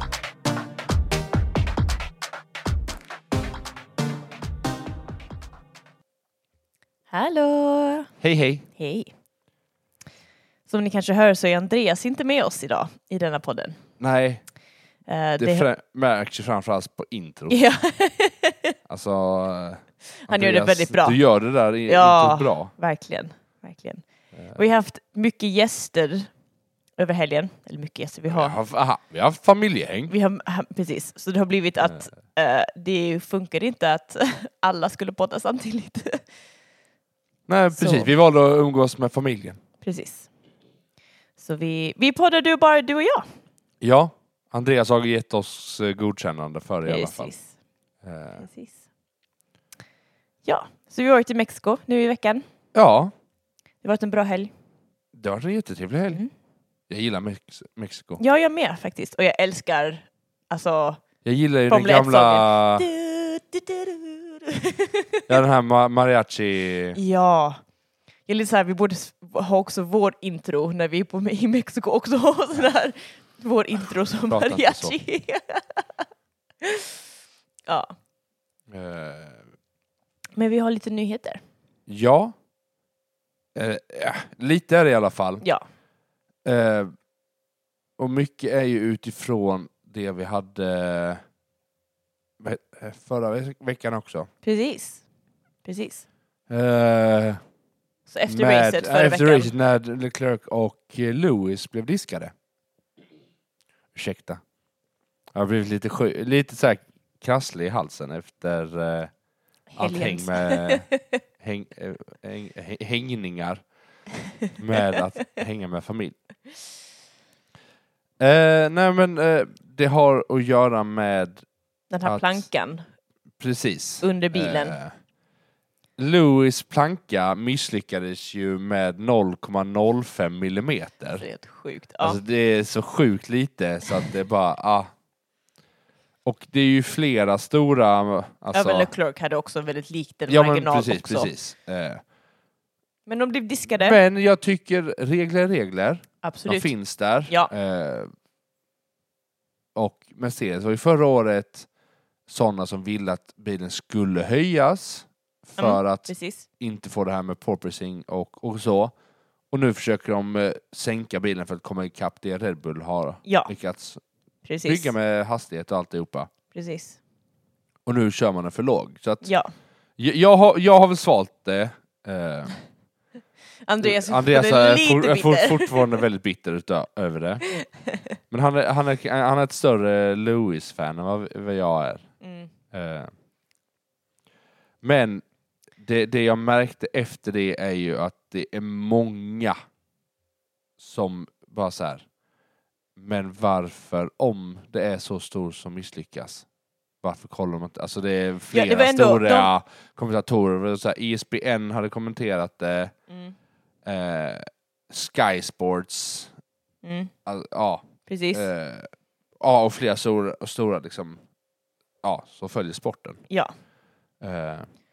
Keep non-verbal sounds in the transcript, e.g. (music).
Hallå! Hej hej! Hej! Som ni kanske hör så är Andreas inte med oss idag i denna podden. Nej, Eh, det, frä- märks ju framförallt på intro. (laughs) ja, Alltså, Han Han gör det väldigt bra. Du gör det där i- Ja. introt bra. verkligen. verkligen. Och vi har haft mycket gäster över helgen. Eller mycket gäster, vi Vi har... har, aha, vi har haft familjehäng. Vi har ha- precis, så det har blivit att eh, det funkar inte att (laughs) alla skulle podda samtidigt. (laughs) Nej, precis. Vi valde att umgås med familjen. precis. Så vi, vi poddar du bara du och jag. Ja, Andreas har gett oss eh, godkännande för det i alla fall. Precis. Eh, precis. Ja, så vi har varit i Mexiko nu i veckan. Ja, Det har varit en bra helg. det har varit en jättetrevlig helg. Mm. Jag gillar Mex- Mexiko. Ja, jag med faktiskt. Och jag älskar alltså... Jag gillar ju den Formel 1-sången. gamla, Du, du, du, du, du. ja, den här ma- mariachi... ja. Jag är lite så här, vi borde s- ha också vår intro när vi är på, i Mexiko också. (laughs) ha sån här, vår intro som Prata inte så. mariachi. ja, eh, men vi har lite nyheter. ja. Eh, ja, lite är det i alla fall. Ja, Eh, och mycket är ju utifrån det vi hade eh, förra ve- veckan också. precis. Precis. Eh, Så efter med- racet förra efter veckan. racet när Leclerc och eh, Lewis blev diskade. Ursäkta. Jag har blivit lite, sjuk, lite så här krasslig i halsen efter eh, allt häng Helgens. med häng, eh, häng, häng, hängningar med att hänga med familj. Eh, nej men eh, det har att göra med (laughs) Den här att- plankan precis under bilen. Eh, Louis planka misslyckades ju med 0,05 millimeter. Det är helt sjukt. Ja. Alltså det är så sjukt lite så att det är bara, ah. Och det är ju flera stora, alltså. Även Leclerc hade också väldigt liten ja men marginal precis, också. precis. Eh, Men de blev diskade. men jag tycker regler är regler. Absolut. De finns där. Ja. Eh, och Mercedes var ju förra året sådana som ville att bilen skulle höjas för Mm, att Precis. inte få det här med porpoising och, och så. Och nu försöker de eh, sänka bilen för att komma ikapp det Red Bull har Ja, lyckats precis. bygga med hastighet och alltihopa. precis. Och nu kör man den för låg. Så att Ja. jag, jag, har, jag har väl svalt det. Eh, Andreas, Andreas är är, lite for, är bitter. for, fortfarande väldigt bitter utö- över det. Men han är, han är, han är ett större Lewis-fan än vad, vad jag är. (laughs) Mm. Eh, Men det, det jag märkte efter det är ju att det är många som bara så här. Men varför, om det är så stor som misslyckas, varför kollar de inte? Alltså det är flera var ändå- stora kommentatorer, så här, E ESPN hade kommenterat det, Mm. eh, Sky Sports, Mm. all, ja, Precis. eh, ja, och flera stora, stora liksom, ja, som följer sporten. Ja. Eh,